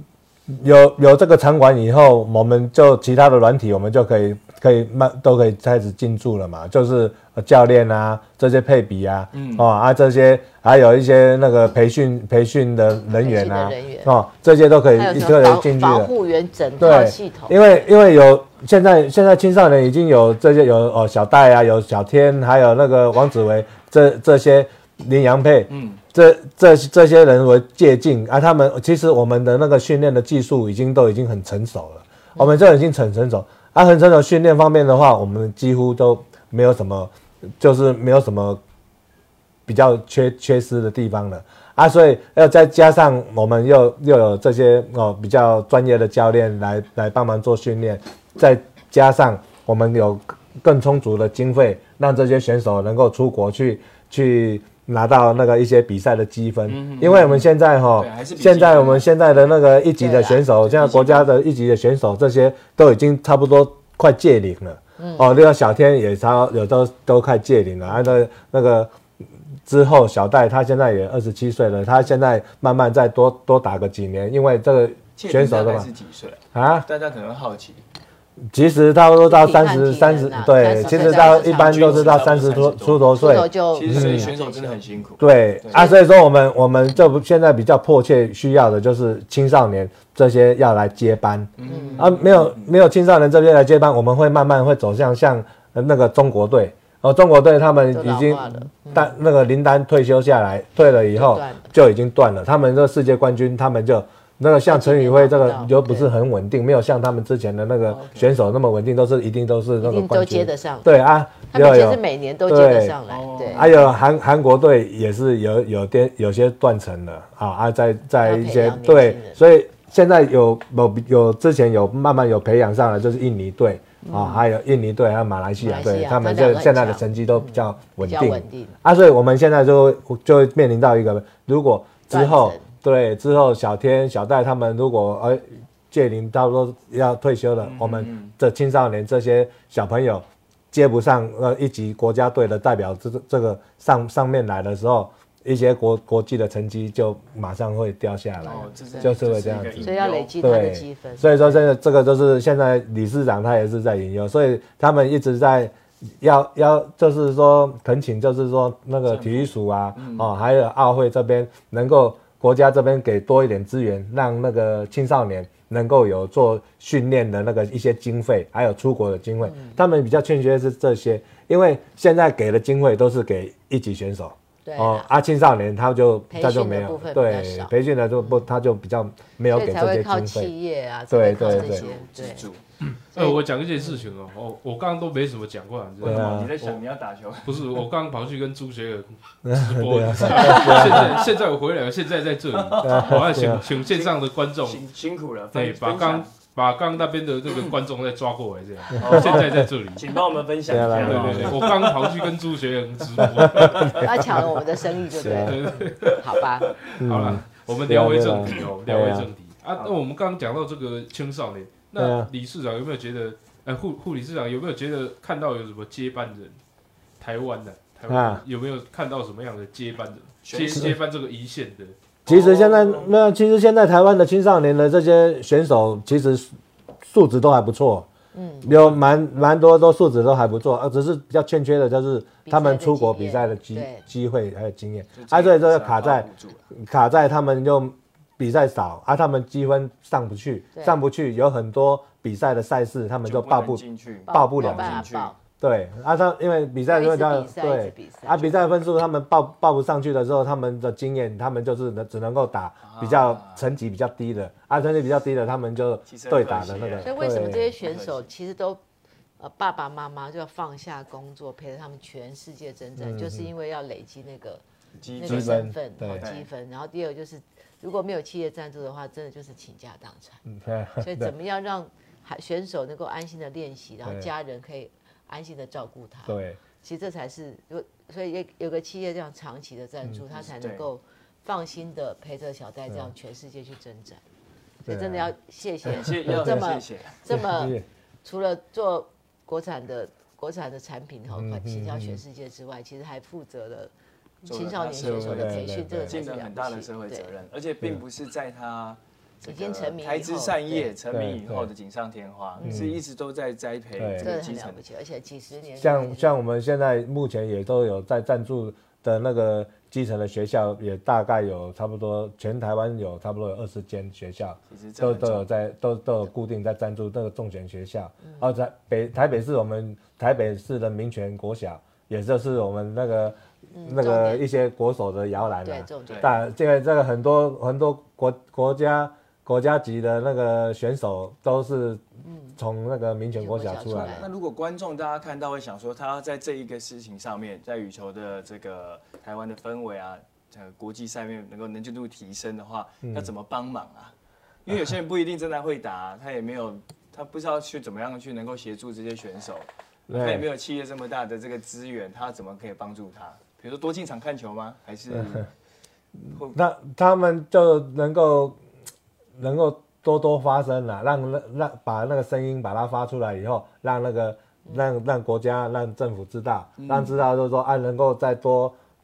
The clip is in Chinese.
有有这个场馆以后，我们就其他的软体我们就可以可以慢都可以开始进驻了嘛，就是呃教练啊这些配比啊，哦啊这些还有一些那个培训培训的人员啊培训的人员，哦这些都可以还有什都么可以防进去防的。护员整套对系统，因为因为有现在现在青少年已经有这些有哦小戴啊，有小天，还有那个王子维这这些林洋配，嗯，这这这些人为借鉴啊，他嗯们其实我们的那个训练的技术已经都已经很成熟了，我们这已经很成熟。啊，恒春的训练方面的话，我们几乎都没有什么，就是没有什么比较缺缺失的地方了啊，所以要再加上我们又又有这些哦比较专业的教练来来帮忙做训练，再加上我们有更充足的经费，让这些选手能够出国去去。拿到那个一些比赛的积分，因为我们现在哈嗯对啊还是，比积分现在我们现在的那个一级的选手，现在国家的一级的选手，这些都已经差不多快届龄了。哦，那个小天也差有都都快届龄了，啊，那那个之后小戴他现在也二十七岁了，他现在慢慢再多多打个几年，因为这个选手的大概嘛是几岁？啊，大家可能好奇，其实差不多到体三看十体能三十啊，对， 30其实岁到差不一多般都是到差三不十多多30出头出岁，头就其嗯实选手真的很辛苦。对对啊，所以说我们我们这不现在比较迫切需要的就是青少年这些要来接班，嗯啊，没有没有青少年这边来接班，我们会慢慢会走向像呃那个中国队，哦，中国队他们都已老经化了嗯但那个林丹退休下来，退了以就后断了就已经断了，他们这世界冠军他们就。那个像陈宇辉这好几个年拿不到又不是很稳定，没有像他们之前的那个哦 OK 选手那么稳定，都是一定都是那一个定都冠接军。得上，对啊，他们又其有实每年都接得对上来，对，还有韩韩国队也是有有点有些断层的啊啊，在在一要培些养年对轻人，所以现在有有有之前有慢慢有培养上来，就是印尼队啊，还有印尼队还有马来西亚嗯马来西队，亚他们这两现个很现在的强成绩都比较稳比较定稳定。啊，所以我们现在就会就会面临到一个，如果之后断层对之后小天小戴他们如果呃届龄差不多要退休了，我们的青少年这些小朋友接不上呃一级国家队的代表这这个上上面来的时候，一些国国际的成绩就马上会掉下来。哦，这是就是会这样子这是一个所以要隐忧累积他的对积分，。所以说真的这个就是现在理事长他也是在引诱，所以他们一直在要要就是说恳请，就是说那个体育署啊，嗯哦，还有奥会这边能够国家这边给多一点资源，让那个青少年。能够有做训练的那个一些经费，还有出国的经费，嗯他们比较欠缺的是这些，因为现在给的经费都是给一级选手，对啊哦，啊青少年他就培他就训的没部有分比较对少嗯培训的就不他就比较没有所以给才这会些靠经费。企业啊，才对会靠对这对些，对自，主。呃，我讲一件事情哦，哦，我刚刚都没什么讲过啊，为真的什么你在想你要打球？不是，我刚刚跑去跟朱 学友啊直播，你知道吗现在现在我回来了，现在在 这里，啊我要请请线上的观众，辛辛苦了，对，把分分刚享把刚那边的那个观众再抓过来， 这样，哦现在在这里。请帮我们分享一对下。哦对啊对对，我刚跑去跟朱学友直 播，要抢了我们的生意，对不是对？好吧，好嗯了，我们聊回对啊正题哦，对啊聊回正题啊。那我们刚刚讲到这个青少年，对那啊理事长有没有觉得，呃，护护理事长有没有觉得看到有什么接班人？台湾的，台湾啊有没有看到什么样的接班人？接选手接班这个一线的，其实现在没有，其实现在台湾的青少年的这些选手，其实素素质都还不错，嗯，有蛮蛮多都素质都还不错，呃，只是比较欠缺的就是他们出国比赛的机比赛的机会还有经验就，啊，所以这是个卡在靠补助了卡在他们又比赛少，啊，他们积分上不去，对上不去，有很多比赛的赛事他们就就报不不能进去，报不了没办进去法报，对，啊，他因为比赛因为他一直比赛一直对比赛啊，比赛分数他们报报不上去的时候，他们的经验，他们就是能只能够打比较成绩比较低的，啊，成绩比较低的，他们就其实很对可打的惜那耶个。所以为什么这对些选手其实都呃爸爸妈妈就要放下工作，陪着他们全世界征嗯战，就是因为要累积那个积那积个分分身份对和积分。然后第二个就是如果没有企业赞助的话，真的就是倾家荡产。嗯 对所以怎么样让还选手能够安心的练习，然后对家人可以安心的照顾他？对啊其实这才是有，所以有有个企业这样长期的赞嗯助，他才能对够放心的陪着小戴这样全世界去征战。所对以啊真的要谢谢谢要这么谢谢，这么谢谢除了做国产的国产的产品嗯哈，行销全世界之外，其实还负责了青少年选手的培训，做了这个才尽是了很了大不的起社会对责任，而且并不是在他这已个经成名以后开枝散叶、成名以对嗯后的锦上添花，是一直都在栽培对这真个的很基了层不。起，而且几十年像像我们现在目前也都有在赞助的那个基层的学校，也大概有差不多全台湾有差不多有二十间学校其实，都这很都重有在都都有固定在赞助那个重点学校。而在北台北市我们台北市的民权国小，也就是我们那个。那重个点一些国手的摇篮对啊重点，但这个这个很多很多国国家国家级的那个选手都是从那个嗯民权国小出来民权国小出的来。那如果观众大家看到会想说，他在这一个事情上面，在羽球的这个台湾的氛围啊，呃，国际赛面能够能见度提升的话，嗯要怎么帮忙啊？因为有些人不一定真的会打、他也没有，他不知道去怎么样去能够协助这些选手，对他也没有企业这么大的这个资源，他怎么可以帮助他？比如说多进场看球吗？还是那他们就能够能够多多发声啦，让那让把那个声音把它发出来以后，让那个让让国家让政府知道，让知道就是说啊，能够再多